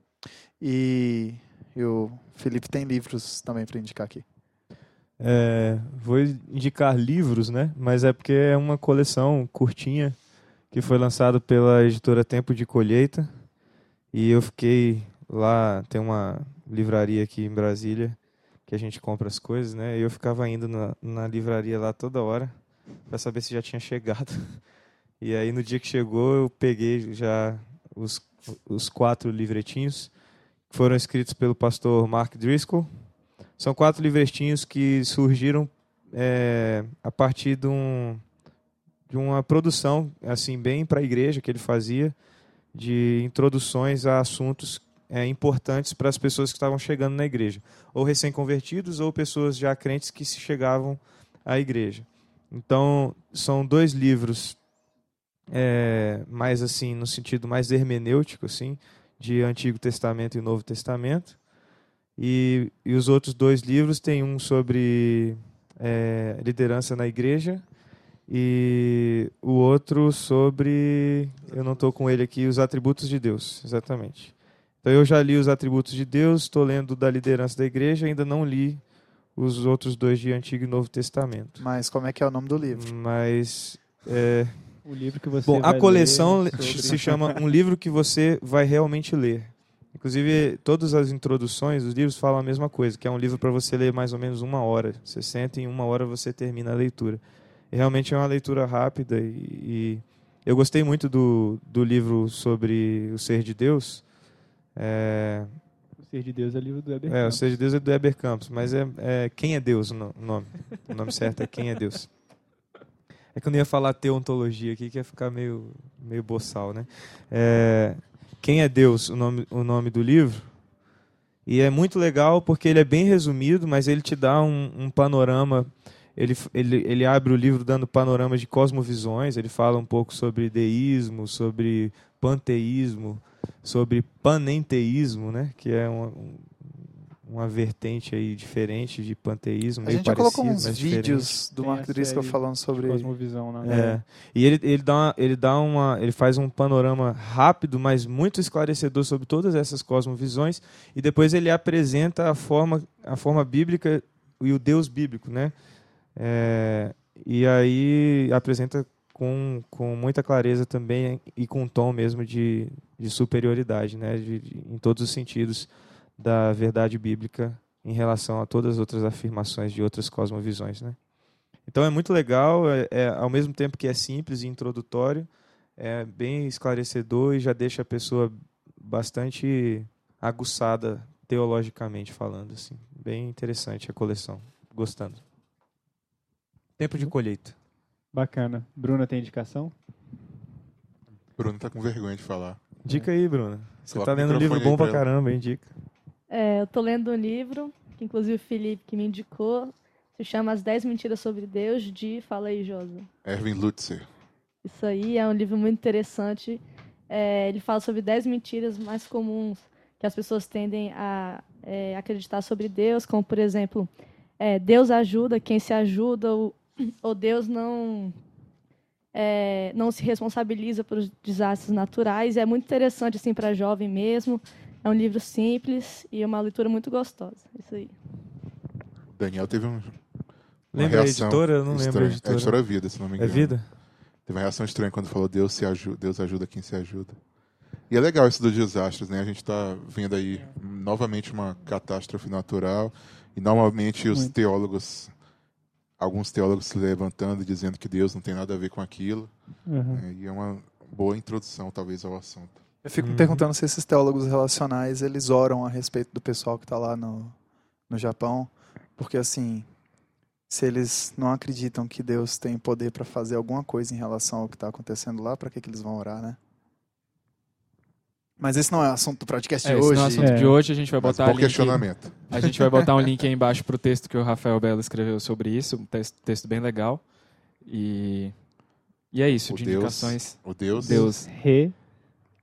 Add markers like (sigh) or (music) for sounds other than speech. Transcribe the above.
E, e o Felipe tem livros também para indicar aqui. É, vou indicar livros, né? Mas é porque é uma coleção curtinha que foi lançado pela editora Tempo de Colheita. E eu fiquei lá, tem uma livraria aqui em Brasília que a gente compra as coisas, né? E eu ficava indo na, na livraria lá toda hora para saber se já tinha chegado. (laughs) E aí no dia que chegou eu peguei já os, os quatro livretinhos que foram escritos pelo pastor Mark Driscoll. São quatro livretinhos que surgiram é, a partir de, um, de uma produção assim bem para a igreja que ele fazia de introduções a assuntos é, importantes para as pessoas que estavam chegando na igreja, ou recém-convertidos ou pessoas já crentes que se chegavam à igreja. Então são dois livros é, mais assim no sentido mais hermenêutico assim de Antigo Testamento e Novo Testamento. E, e os outros dois livros tem um sobre é, liderança na igreja e o outro sobre eu não estou com ele aqui os atributos de Deus exatamente. Então eu já li os atributos de Deus estou lendo da liderança da igreja ainda não li os outros dois de Antigo e Novo Testamento. Mas como é que é o nome do livro? mas é, O livro que você. Bom, a coleção sobre- se chama Um Livro que Você Vai Realmente Ler. Inclusive, todas as introduções dos livros falam a mesma coisa, que é um livro para você ler mais ou menos uma hora. Você senta e em uma hora você termina a leitura. E realmente é uma leitura rápida e, e eu gostei muito do, do livro sobre o ser de Deus. É, O Ser de Deus é o livro do Heber é, o Campos. ser de Deus é do Heber Campos, mas é, é Quem é Deus o nome. O nome certo é Quem é Deus. É que eu não ia falar teontologia aqui, que ia ficar meio, meio boçal, né? É, Quem é Deus, o nome, o nome do livro. E é muito legal porque ele é bem resumido, mas ele te dá um, um panorama. Ele, ele, ele abre o livro dando panorama de cosmovisões. Ele fala um pouco sobre deísmo, sobre panteísmo, sobre panenteísmo, né? Que é um- uma vertente aí diferente de panteísmo. A gente já colocou uns vídeos do a Driscoll falando sobre. Cosmovisão, né? É. E ele, ele, dá uma, ele dá uma. Ele faz um panorama rápido, mas muito esclarecedor sobre todas essas cosmovisões. E depois ele apresenta a forma, a forma bíblica e o Deus bíblico, né? É, e aí apresenta com, com muita clareza também e com um tom mesmo de, de superioridade, né? De, de- em todos os sentidos da verdade bíblica em relação a todas as outras afirmações de outras cosmovisões, né? Então é muito legal, é, é, ao mesmo tempo que é simples e introdutório, é bem esclarecedor e já deixa a pessoa bastante aguçada teologicamente falando, assim. Bem interessante a coleção, gostando. Tempo de colheita. Bacana. Bruna tem indicação? Bruno tá com vergonha de falar. Dica aí, Bruna. Você Coloca tá lendo um livro bom pra pra caramba, hein? É, eu tô lendo um livro, que inclusive o Felipe que me indicou, se chama As 10 Mentiras sobre Deus, de... Fala aí, Josa. Erwin Lutzer. Isso aí é um livro muito interessante. É, ele fala sobre 10 mentiras mais comuns que as pessoas tendem a é, acreditar sobre Deus, como, por exemplo, é, Deus ajuda quem se ajuda, ou, ou Deus não, é, não se responsabiliza por desastres naturais. É muito interessante assim, para jovem mesmo. É um livro simples e uma leitura muito gostosa. Isso aí. Daniel teve um, uma Lembra a reação editora? Eu não lembro a editora. É Editora Vida, se não me É engano. vida? Teve uma reação estranha quando falou Deus, se ajuda, Deus ajuda quem se ajuda. E é legal isso dos desastres, né? A gente está vendo aí novamente uma catástrofe natural e normalmente os Muito. teólogos, alguns teólogos se levantando e dizendo que Deus não tem nada a ver com aquilo. Uhum. né? E é uma boa introdução, talvez, ao assunto. Eu fico me Uhum. perguntando se esses teólogos relacionais eles oram a respeito do pessoal que está lá no, no Japão, porque assim, se eles não acreditam que Deus tem poder para fazer alguma coisa em relação ao que está acontecendo lá, para que, que eles vão orar, né? Mas esse não é o assunto do podcast É, de esse hoje. não é o assunto É. de hoje, a gente vai Mas botar bom link, questionamento. a gente vai botar um (laughs) link aí embaixo pro texto que o Rafael Belo escreveu sobre isso, um texto, texto bem legal. E e é isso, O de Deus, indicações. o Deus, Deus Re,